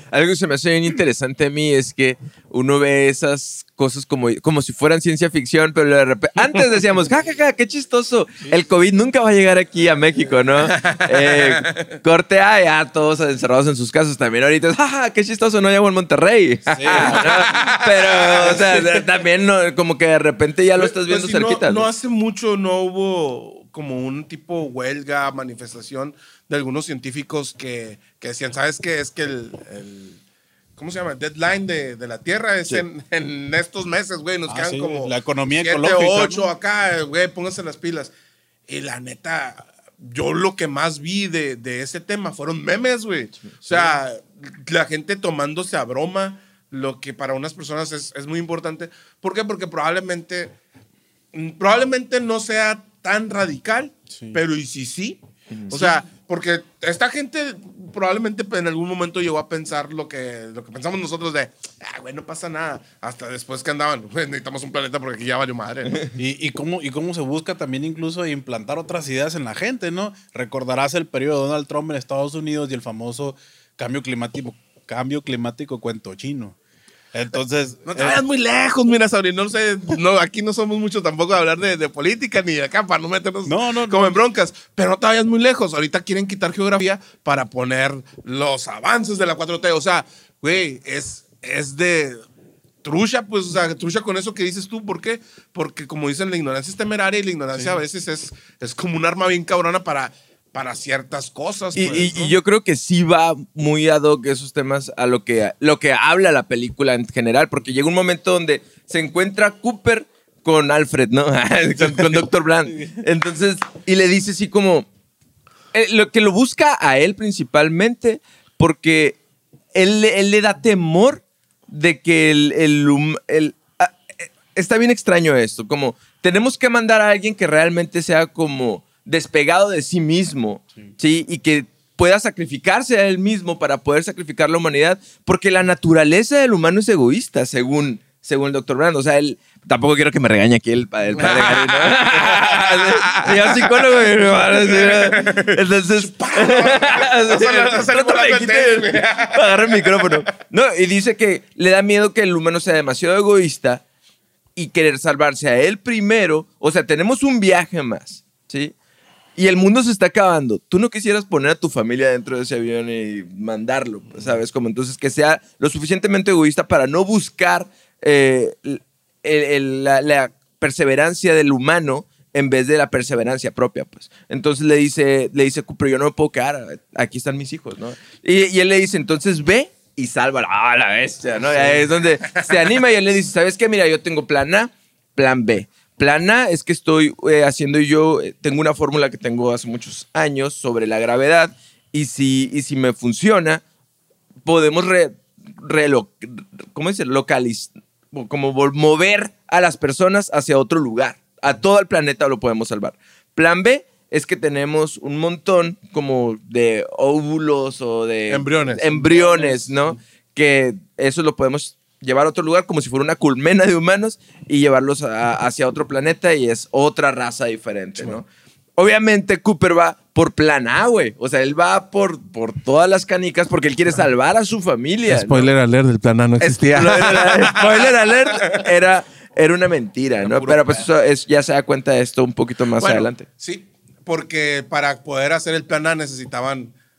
Algo que se me hace bien interesante a mí es que uno ve esas cosas como, como si fueran ciencia ficción, pero de repente, antes decíamos, jajaja, qué chistoso, el COVID nunca va a llegar aquí a México, ¿no? Eh, corte A, ya todos encerrados en sus casas también ahorita, es, jaja, qué chistoso, no llegó en Monterrey. ¿no? Pero, o sea, de- también no, como que de repente ya lo estás Pues viendo sí, no- cerquita. No, ¿no? hace mucho no hubo como un tipo huelga, manifestación de algunos científicos que, que decían, ¿sabes qué? Es que el, el- ¿cómo se llama? Deadline de, de la Tierra es Sí. en, en estos meses, güey. Nos Ah, quedan sí, como la economía siete ecológica, o ocho ¿no? acá, güey, pónganse las pilas. Y la neta, yo lo que más vi de, de ese tema fueron memes, güey. O sea, la gente tomándose a broma, lo que para unas personas es, es muy importante. ¿Por qué? Porque probablemente, probablemente no sea tan radical, pero y si sí. O sea, porque esta gente probablemente en algún momento llegó a pensar lo que, lo que pensamos nosotros de, ah, güey, no pasa nada. Hasta después que andaban, güey, necesitamos un planeta porque aquí ya valió madre. Y, y, cómo, y cómo se busca también incluso implantar otras ideas en la gente, ¿no? Recordarás el periodo de Donald Trump en Estados Unidos y el famoso cambio climático, cambio climático cuento chino. Entonces. No te vayas muy lejos, mira, Sabri. No sé, no, aquí no somos mucho tampoco de hablar de, de política ni de acá para no meternos No, no, como no. en broncas. Pero no te vayas muy lejos. Ahorita quieren quitar geografía para poner los avances de la 4T. O sea, güey, es, es de trucha, pues, o sea, trucha con eso que dices tú. ¿Por qué? Porque, como dicen, la ignorancia es temeraria y la ignorancia a veces es, es como un arma bien cabrona para, para ciertas cosas. Y, pues, y- ¿no? y yo creo que sí va muy ad hoc esos temas a lo que, lo que habla la película en general, porque llega un momento donde se encuentra Cooper con Alfred, ¿no? con, con Dr. Bland. Entonces, y le dice así como, eh, lo que lo busca a él principalmente, porque él, le- él le da temor de que el... el- ah, eh, está bien extraño esto, como tenemos que mandar a alguien que realmente sea como despegado de sí mismo, ¿sí? Y que pueda sacrificarse a él mismo para poder sacrificar la humanidad, porque la naturaleza del humano es egoísta, según, según el doctor Brand. O sea, él, tampoco quiero que me regañe aquí el, el padre Gary, ¿no? Psicólogo, y me va a decir, entonces... Agarra el micrófono. No, y dice que le da miedo que el humano sea demasiado egoísta y querer salvarse a él primero. O sea, tenemos un viaje más, ¿sí? Y el mundo se está acabando. Tú no quisieras poner a tu familia dentro de ese avión y mandarlo, ¿sabes? Como entonces que sea lo suficientemente egoísta para no buscar eh, el- el- la, perseverancia del humano en vez de la perseverancia propia, pues. Entonces le dice, le dice Cooper, yo no me puedo quedar, aquí están mis hijos, ¿no? Y, él le dice, entonces ve y sálvala. Ah, la bestia, ¿no? Es donde se anima y él le dice, ¿sabes qué? Mira, yo tengo plan A, plan B. Plan A es que estoy eh, haciendo yo, eh, tengo una fórmula que tengo hace muchos años sobre la gravedad y si, y si me funciona, podemos re, ¿cómo dice? Localizar, como mover a las personas hacia otro lugar. A todo el planeta lo podemos salvar. Plan B es que tenemos un montón como de óvulos o de Embriones. embriones, ¿no? Que eso lo podemos llevar a otro lugar como si fuera una colmena de humanos y llevarlos a- hacia otro planeta y es otra raza diferente, ¿no? Obviamente Cooper va por plan A, güey. O sea, él va por, por todas las canicas porque él quiere salvar a su familia. ¿no? Spoiler alert, del plan A no existía. Spoiler, spoiler alert, era, era una mentira, ¿no? Pero pues eso es, ya se da cuenta de esto un poquito más Bueno, adelante. Sí, porque para poder hacer el plan A necesitaban